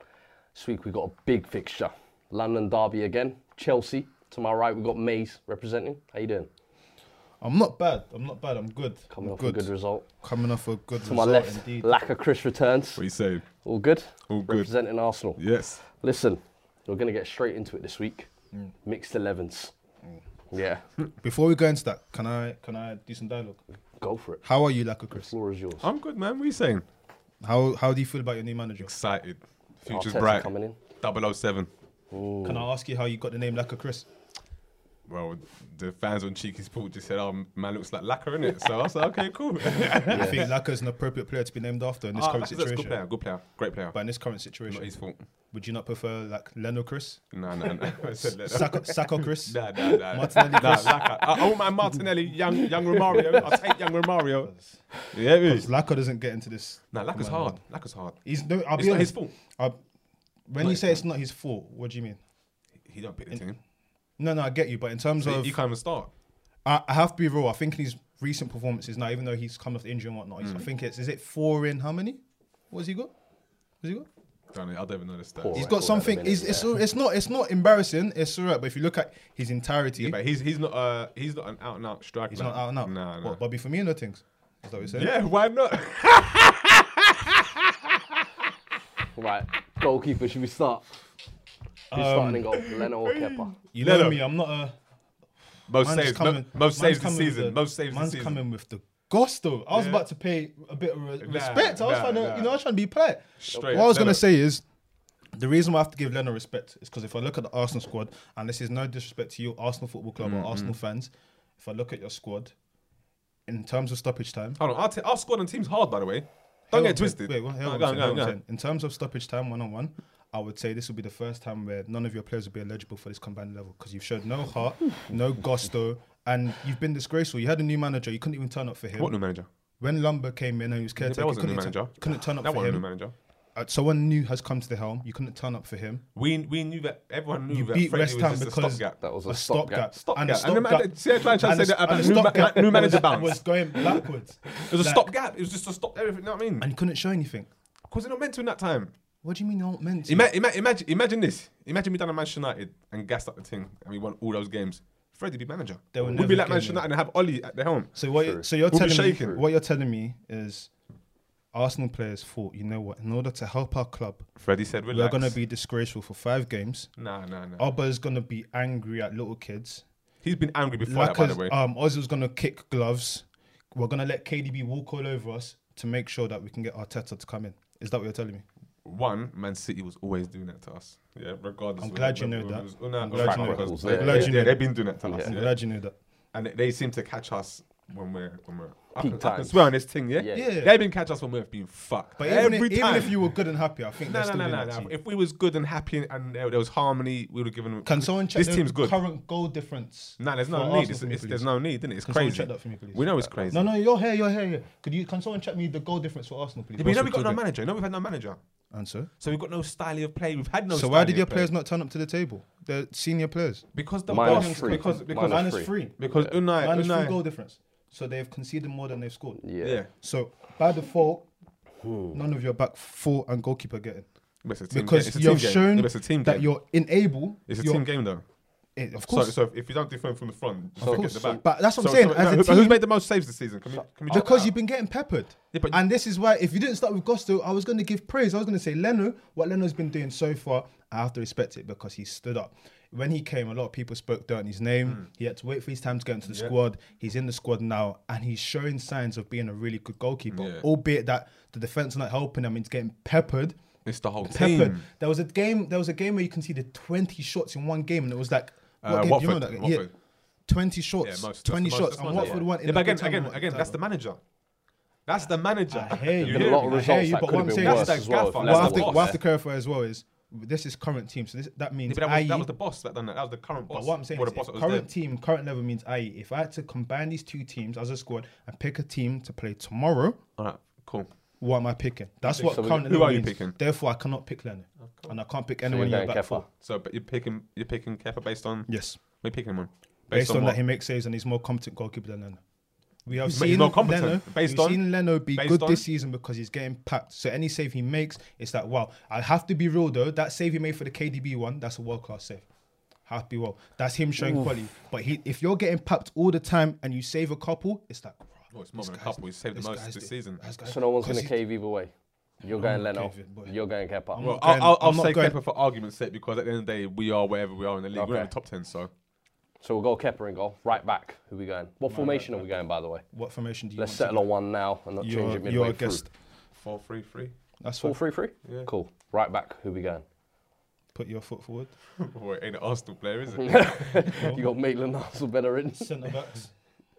This week we've got a big fixture. London Derby again, Chelsea. To my right, we've got Mays representing. How you doing? I'm not bad. I'm not bad. I'm good. Coming I'm off a good result. Coming off a good To my result left, indeed. lack of Chris returns. What are you saying? All good? All good. Representing Arsenal. Yes. Listen, we're going to get straight into it this week. Mixed 11s. Yeah, Before we go into that, can I can I do some dialogue? go for it. How are you, Laka Chris? Floor is yours. I'm good, man. What are you saying? How how do you feel about your new manager? Excited. Future's Arteta bright. coming in. 007. Can I ask you how you got the name Laka Chris? Well, the fans on Cheeky Sport just said, oh, man looks like Lacquer, innit? So I was like, okay, cool. I think Laka is an appropriate player to be named after in this Ah, current Lacazzette's a good situation. player, good player, great player. But in this current Not situation, his fault. would you not prefer like Leno Chris, No, no, no. I said that. Saka, Saka Chris? Nah, nah, nah. Martinelli nah, Chris. Lacazette. I, I want my Martinelli, young, young Romario. I'll take young Romario. Yeah, me. Laka doesn't get into this. Nah, Lacquer's hard. Lacquer's hard. He's no. I'll It's be not honest. his fault. um, I- when you say it's not his fault, what do you mean? He don't pick the team. No, no, I get you. But in terms So of he can't even start. I, I have to be real. I think in his recent performances now, even though he's come off the injury and whatnot, he's I Mm. think it's is it four in how many? What's he got? What's he got? Don't know, I don't even know the stats. Poor. He's Alright, got cool, something. at the It's minute, it's, all- it's not it's not embarrassing. It's alright. But if you look at his entirety, Yeah, but he's he's not uh he's not an out and out striker. he's not out and out. Nah, nah. What, Bobby Firmino things. Is that what you're saying? Yeah, why not? Right, goalkeeper, should we start? Who's starting in goal? Leno or Kepa? You know Leno. me. I'm not a. Most Man's saves, coming, mo- most man's saves this coming with season. the- most saves man's this season. coming with the gusto. I was Yeah. about to pay a bit of re- respect. I was nah, trying to, nah. you know, I was trying to be polite. Straight what I was Leno. gonna say is, the reason why I have to give Leno respect is because if I look at the Arsenal squad, and this is no disrespect to you, Arsenal Football Club Mm-hmm. or Arsenal fans, if I look at your squad, in terms of stoppage time, Hold on, our, t- our squad and team's hard, by the way. Don't Hang on, get twisted. Wait, wait, hang No, on, go on, hang go on, on, go on. hang on. In terms of stoppage time one on one, I would say this will be the first time where none of your players will be eligible for this combined level because you've showed no heart, no gusto, and you've been disgraceful. You had a new manager, you couldn't even turn up for him. What new manager? When Lumber came in and he was caretaker, that wasn't a couldn't, new even- manager. couldn't turn up That for wasn't a new him. manager. Uh, someone new has come to the helm. You couldn't turn up for him. We we knew that everyone knew that beat Freddie West was Ham just a because- stopgap. That was a, A stopgap. stopgap. Stopgap. And a And the man- stopgap- see, I tried to and say a- that and about a new ma- stopgap new manager was- bounce. was going backwards. It was a Like, stopgap. It was just to stop everything. You know what I mean? and you couldn't show anything. Because they're not meant to in that time. What do you mean you aren't meant to? Ima- ima- imagine, imagine this. Imagine we done a Manchester United and gassed up the thing, and we won all those games. Freddie be manager. They were We'd never be like getting Manchester there. United and have Ollie at the helm. So what? True. So you're We'll be telling me shaken. what you're telling me is Arsenal players thought, you know what? In order to help our club, Freddie said, we're "Relax." going to be Oh, disgraceful for five games. Nah, nah, nah. Abba is going to be angry at little kids. He's been angry before that, by Laka's, the way. um, Ozil's going to kick gloves. We're going to let KDB walk all over us to make sure that we can get Arteta to come in. Is that what you're telling me? One, Man City was always doing that to us. Yeah, regardless. I'm of glad you whether know it that. was- oh, no, I'm oh, glad right, you know because that. they- I'm glad you they- know they- that. They've been doing that to us. I'm yeah. glad you knew that. And they- they seem to catch us when we're when we're. I Peak can, I can times. swear on this thing, yeah. Yeah. Yeah. They've been catch us when we've been fucked. But even, every if, time. even if you were good and happy, I think no, they're no, still no, doing no, that to no. you. If we was good and happy and there there was harmony, we would have given them. Can someone check this the team's good. current goal difference? No, there's for no Arsenal need. It's, for me, it's, please? there's no need, isn't it? It's Can someone crazy. check that for me, please? We know it's crazy. No, no, you're here, you're here, yeah. Could you can someone check me the goal difference for Arsenal, please? Yeah, but you know we got no manager. You know we've had no manager. Answer. So we've got no style of play. We've had no. So why style did of your play. players not turn up to the table? The senior players. Because the Minus Bosnians- three. Because because Minus Minus three. three. because Unai Minus three Unai- goal difference. So they've conceded more than they've scored. Yeah. Yeah. So by default, none of your back four and goalkeeper getting. But It's a team Because game. It's a you've team game. shown Yeah, but it's a team that game. you're enable. It's a you're- team game though. eh, of So, course. so if you don't defend from the front, just forget course. the back. But that's what I'm So- saying, so- as no, a who- but who's team- made the most saves this season? Can we, can we check because that you've out? been getting peppered. Yeah, but- and this is why, if you didn't start with Gusto, I was going to give praise. I was going to say Leno, what Leno's been doing so far, I have to respect it because he stood up. When he came, a lot of people spoke down his name. Hmm. He had to wait for his time to get into the squad. He's in the squad now, and he's showing signs of being a really good goalkeeper, Yeah. albeit that the defense are not helping him. It's getting peppered. It's the whole Peppered. team. There was a game. There was a game where you conceded twenty shots in one game, and it was like, what game? Uh, Do you remember Watford, that? game? Watford. Yeah, twenty Yeah, shots. most. that's twenty the most- shots. that's And most, yeah. Watford won. in Yeah, a but good again, time again, and again, won. that's the manager. That's the manager. I hear you. You There's hear a lot of me? I hear results you, that but could what have I'm been saying- worse That's that as well. gaffer. if That's What I Leno have, the to, was what I have to there. clarify as well is this is current team, so this, that means Yeah, but that, IE. was, that was the boss that done that. That was the current boss. but what I'm saying Or is the boss that was current there. team, current level means IE. If I had to combine these two teams as a squad and pick a team to play tomorrow, All right, cool. what am I picking? That's what so we- current who level are you means. picking? Therefore, I cannot pick Leonard, and I can't pick So anyone you're in going your back Kepa. four. So, but you're picking you're picking Kepa based on. Yes, We're picking him on. based, on, what? that he makes saves and he's more competent goalkeeper than Leonard. We have He's- he's seen not competent. Leno. Based we've on- seen Leno be based good on- this season because he's getting packed. So any save he makes, it's like wow. I have to be real though. That save he made for the KDB one, that's a world class save. Have to be well. That's him showing quality. But he, if you're getting packed all the time and you save a couple, it's like. Well, it's more this than a guy's- couple. He's saved the most guy's this doing- season. this guy's- So no one's 'cause going to he's- cave either way. You're going Leno. caving, boy. You're going Kepa. Well, not I'll, I'll, going- I'm I'll not say going- Kepa for argument's sake because at the end of the day, we are wherever we are in the league. We're Okay. in the top 10, so. So we'll go Kepa in goal. Right back. Who we going? What formation are we going, by the way? What formation do you Let's want? settle on one now and not to- change You're, it midway you're a through. guest. 4 3 3. That's Four what. three three. Yeah. Cool. Right back. Who we going? Put your foot forward. Boy, ain't an Arsenal player, is it? you got Maitland Niles better in. Centre backs.